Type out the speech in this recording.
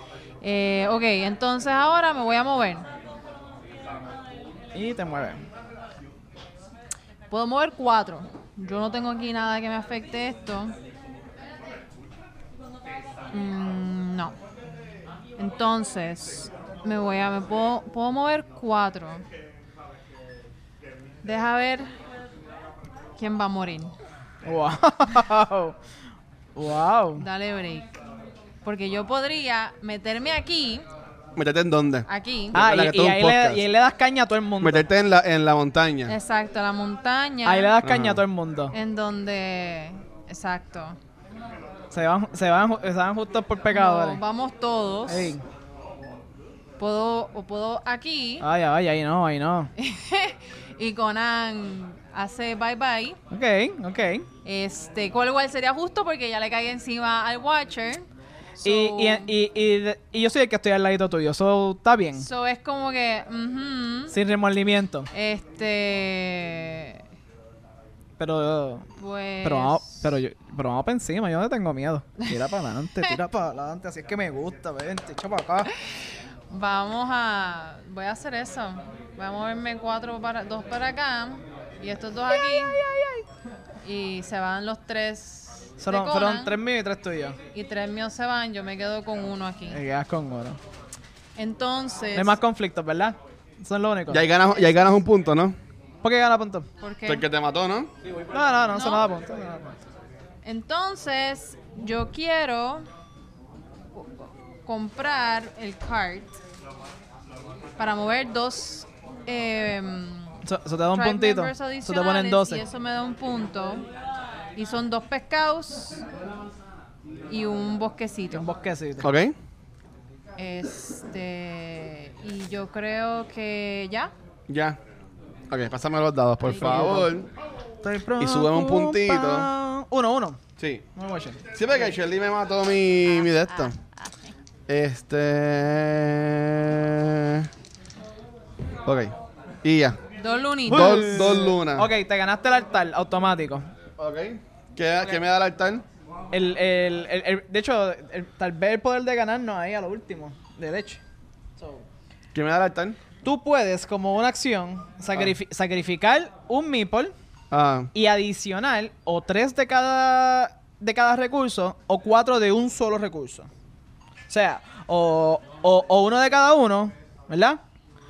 Eh, ok, entonces ahora me voy a mover. Y te mueves. Puedo mover cuatro. Yo no tengo aquí nada que me afecte esto. Mm, no. Entonces, me voy a. Me puedo, puedo mover cuatro. Deja ver quién va a morir. ¡Wow! ¡Wow! Dale break. Porque yo podría meterme aquí. ¿Meterte en dónde? Aquí. Ah, Recuerda que y, esto es y un ahí le, podcast. y ahí le das caña a todo el mundo. Meterte en la, en la montaña. Exacto, la montaña. Ahí le das caña Ajá. a todo el mundo. En donde. Exacto. Se van, se van, ju- se van justos por No, pecadores. vamos todos. Ey. Puedo, o puedo aquí. Ay, ay, ahí no, ahí no. y Conan hace bye bye. Ok, ok. Este, con lo cual sería justo porque ya le cae encima al Watcher. So- Y, y, y, y, de- y yo soy el que estoy al ladito tuyo, eso está bien. so es como que. ujú, Sin remordimiento. Este. Pero, Pues. pero, vamos, pero, yo, pero vamos para encima, yo no tengo miedo. Tira para adelante, tira para adelante, así es que me gusta, vente, echa para acá. Vamos a. Voy a hacer eso. Voy a moverme cuatro para, dos para acá. Y estos dos aquí. Y se van los tres. de Fueron, Conan, fueron tres míos y tres tuyos. Y tres míos se van. Yo me quedo con uno aquí. Y quedas con oro. Entonces. Eh. No hay más conflictos, ¿verdad? Son lo único. Y ahí ganas, y ahí ganas un punto, ¿no? ¿Por qué gana punto? ¿por qué? El que te mató, ¿no? No, no, no, No. eso no da punto. eso no da punto. Entonces, yo quiero co- comprar el cart para mover dos eh, Eso, eso te da un puntito. Eso te ponen 12. Y eso me da un punto. Y son dos pescados y un Y bosquecito. un bosquecito. Ok. Este y yo creo que ya. Ya. Ok, pásame los dados, por favor. Estoy Y súbeme un puntito. Uno, uno. Sí. Uno, guache. Siempre que Shelly me mató mi, mi de esto. Este. Ok. Y ya. Dos lunitas. Dos, dos lunas. Ok, te ganaste el altar automático. Ok. ¿Qué, qué me da el altar? El, el, el- el- de hecho, el- tal vez el poder de ganarnos ahí a lo último, de leche. ¿Qué me da el altar? Tú puedes, como una acción, sacrifi- sacrificar un meeple Ah. y adicional o tres de cada, de cada recurso o cuatro de un solo recurso. O sea, o, o- o uno de cada uno, ¿verdad?